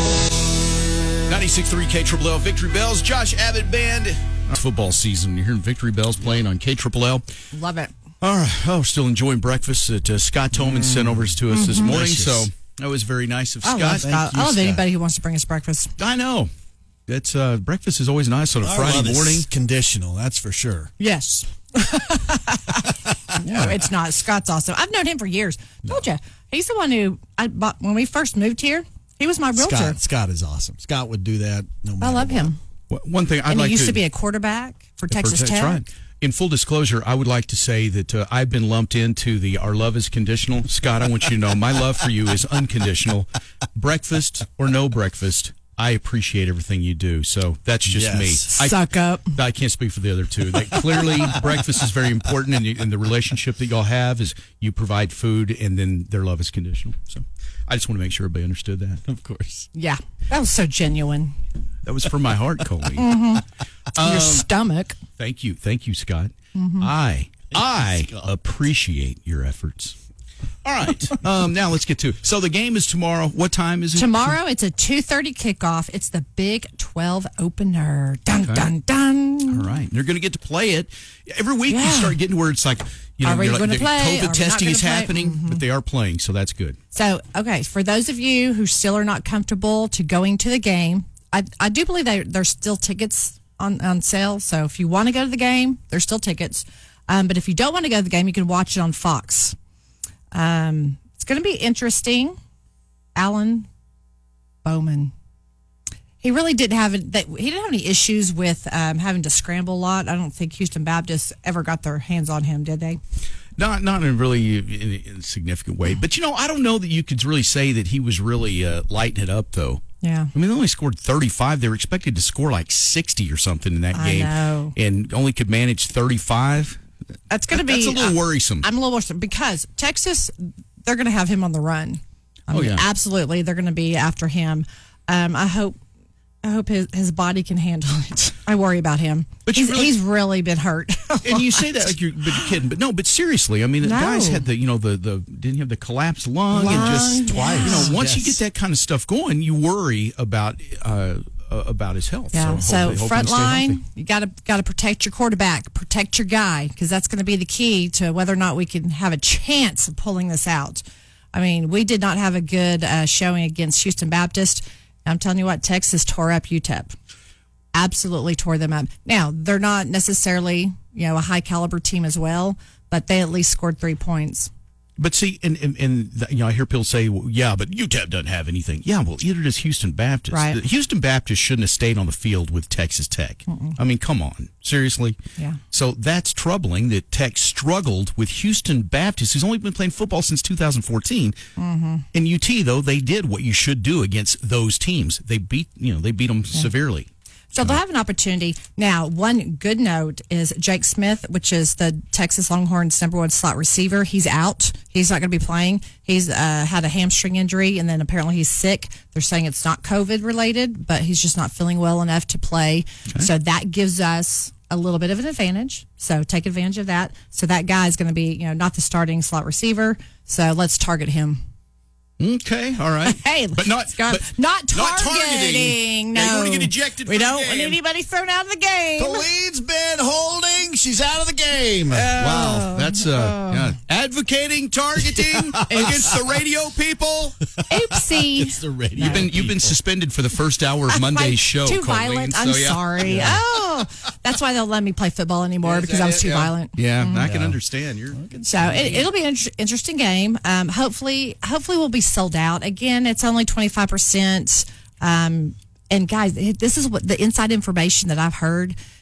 96.3 K Triple L Victory Bells. Josh Abbott Band. It's football season. You're hearing Victory Bells playing on K Triple L. Love it. All right. Oh, still enjoying breakfast that uh, Scott Tolman sent over to us this morning. So that was very nice of I Scott. love Scott. I love Scott. anybody who wants to bring us breakfast. I know. That's uh, breakfast is always nice on a Our love Friday is morning. conditional, that's for sure. Yes. no, it's not. Scott's awesome. I've known him for years. Told you, he's the one who I bought when we first moved here. He was my realtor. Scott, Scott is awesome. Scott would do that. No I matter love what. him. W- One thing I'd and like he used to, to be a quarterback for Texas That's Tech. right. In full disclosure, I would like to say that uh, I've been lumped into the "our love is conditional." Scott, I want you to know my love for you is unconditional. breakfast or no breakfast, I appreciate everything you do. So that's just Yes. me. I, Suck up. I can't speak for the other two. They, clearly, breakfast is very important, and, you- and the relationship that y'all have is you provide food, and then their love is conditional. So I just want to make sure everybody understood that. Of course, Yeah, that was so genuine. that was from my heart, Coley. Your stomach. Thank you, thank you, Scott. Mm-hmm. I I appreciate your efforts. All right, um, now let's get to. It. So the game is tomorrow. What time is it? Tomorrow it's a two thirty kickoff. It's the Big Twelve opener. Dun dun dun. All right, they're going to get to play it every week. You Yeah. start getting to where it's like you know, Are we you're like, gonna the play? Are we COVID not testing gonna is play? Mm-hmm. happening, but they are playing, so that's good. So, okay, for those of you who still are not comfortable to going to the game, I, I do believe there there's still tickets on, on sale. So if you want to go to the game, there's still tickets. Um, but if you don't want to go to the game, you can watch it on Fox. Um, it's going to be interesting. Alan Bowman. He really didn't have it. That, he didn't have any issues with um, having to scramble a lot. I don't think Houston Baptist ever got their hands on him, did they? Not not in really in, in a significant way, but you know, I don't know that you could really say that he was really uh, lighting it up though. Yeah. I mean, they only scored 35. They were expected to score like 60 or something in that I game, know. and only could manage 35. That's going to be That's a little uh, worrisome. I'm a little worried because Texas, they're going to have him on the run. Oh, I mean, yeah. absolutely, they're going to be after him. Um, I hope, I hope his, his body can handle it. I worry about him. But you he's, really- he's really been hurt. and you say that like you're, but you're kidding, but no, but seriously, I mean, the No. guys had the you know the the didn't have the collapsed lung, Lung, and just Twice. You know, once you Yes. get that kind of stuff going, you worry about uh, uh about his health. yeah. So, hopefully- hopefully front he'll stay line, healthy. you got to got to protect your quarterback, protect your guy, because that's going to be the key to whether or not we can have a chance of pulling this out. I mean, we did not have a good uh, showing against Houston Baptist. I'm telling you what, Texas tore up UTEP. absolutely tore them up. Now they're not necessarily you know a high caliber team as well, but they at least scored three points. But see, and and, and the, you know, I hear people say, well, "Yeah, but UTEP doesn't have anything." Yeah, well, either does Houston Baptist. Right. The- Houston Baptist shouldn't have stayed on the field with Texas Tech. I mean, come on, seriously. Yeah. So that's troubling that Tech struggled with Houston Baptist, who's only been playing football since 2014. Mm-hmm. And UT though they did what you should do against those teams. They beat you know they beat them severely. So they'll have an opportunity. Now, one good note is Jake Smith, which is the Texas Longhorns number one slot receiver. He's out. He's not going to be playing. He's uh, had a hamstring injury, and then apparently he's sick. They're saying it's not COVID related, but he's just not feeling well enough to play. So that gives us a little bit of an advantage. So take advantage of that. So that guy is going to be, you know, not the starting slot receiver. So let's target him. Okay, all right. Hey, but not it's gone- but not not targeting. targeting. No, Yeah, you wanna get ejected We from the don't want game. anybody thrown out of the game. The lead's been holding. She's out of the game. Oh, Wow, that's uh, yeah. advocating targeting against the radio people. Oopsie. It's the radio. You've been you've been suspended for the first hour of Monday's Like, show. Too Colleen, violent. so, I'm yeah. sorry. Oh, that's why they'll let me play football anymore because I was too violent. Mm-hmm. Yeah, I can understand. You're So it, it'll be an inter- interesting game. Um, hopefully, hopefully we'll be sold out. Again, it's only twenty five percent. Um, and guys, it- this is what the inside information that I've heard.